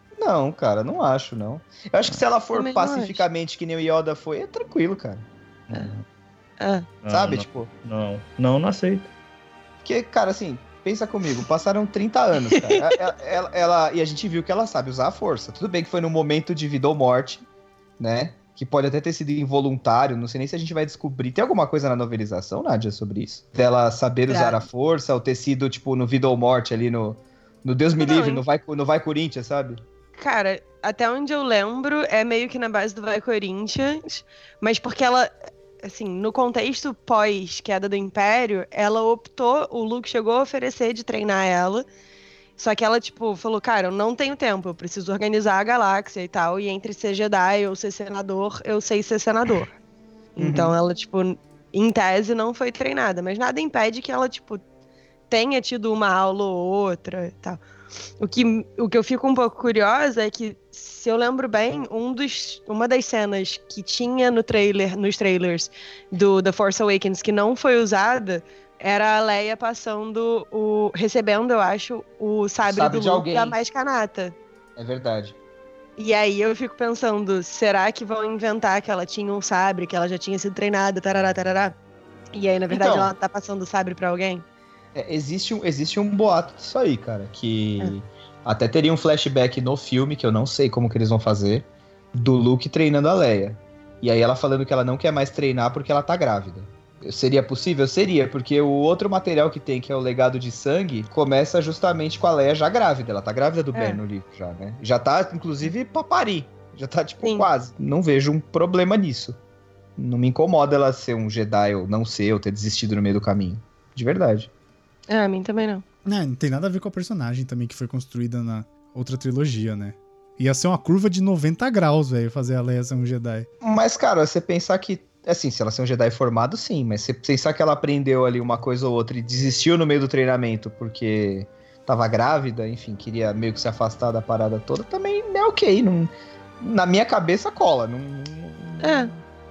Não, cara, não acho, não. Eu acho que Ah. se ela for Também não acho. pacificamente que nem o Yoda foi, é tranquilo, cara. é. Não, Ah, Sabe? Não, Tipo, não, não, não aceito. porque, cara, assim, pensa comigo, passaram 30 anos, cara. ela, ela- ela- e a gente viu que ela sabe usar a força. Tudo bem que foi num momento de vida ou morte, né? Que pode até ter sido involuntário, não sei nem se a gente vai descobrir. Tem alguma coisa na novelização, Nádia, sobre isso? Dela saber usar Claro. a força, ou ter sido, tipo, no vida ou morte ali no. No Deus me Não, livre, hein? no vai, no vai Corinthians, sabe? Cara, até onde eu lembro, é meio que na base do Vai Corinthians, mas porque ela, assim, no contexto pós-queda do Império, ela optou, o Luke chegou a oferecer de treinar ela, só que ela, tipo, falou, cara, eu não tenho tempo, eu preciso organizar a galáxia e tal, e entre ser Jedi ou ser senador, eu sei ser senador. Uhum. Então ela, tipo, em tese não foi treinada, mas nada impede que ela, tipo, tenha tido uma aula ou outra e tal. O que, o que eu fico um pouco curiosa é que, se eu lembro bem, um dos, uma das cenas que tinha no trailer, nos trailers do The Force Awakens que não foi usada era a Leia passando o. recebendo, eu acho, o sabre, Sabre do de Luke alguém. da mais canata. É verdade. E aí eu fico pensando, será que vão inventar que ela tinha um sabre, que ela já tinha sido treinada, tarará, tarará? E aí, na verdade, Então. ela tá passando o sabre pra alguém? É, existe, um, existe um boato disso aí, cara, que É. até teria um flashback no filme, que eu não sei como que eles vão fazer, do Luke treinando a Leia. E aí ela falando que ela não quer mais treinar porque ela tá grávida. Seria possível? Seria, porque o outro material que tem, que é o legado de sangue, começa justamente com a Leia já grávida. Ela tá grávida do É. Ben no livro já, né? Já tá, inclusive, papari. Já tá, tipo, Sim. quase. Não vejo um problema nisso. Não me incomoda ela ser um Jedi ou não ser, ou ter desistido no meio do caminho. De verdade. Ah, a mim também não. É, Não, não tem nada a ver com a personagem também que foi construída na outra trilogia, né? Ia ser uma curva de 90 graus, velho, fazer a Leia ser um Jedi. Mas, cara, você pensar que. Assim, se ela ser um Jedi formado, sim, mas você pensar que ela aprendeu ali uma coisa ou outra e desistiu no meio do treinamento porque tava grávida, enfim, queria meio que se afastar da parada toda, também é ok. Não, na minha cabeça cola, não, não, É.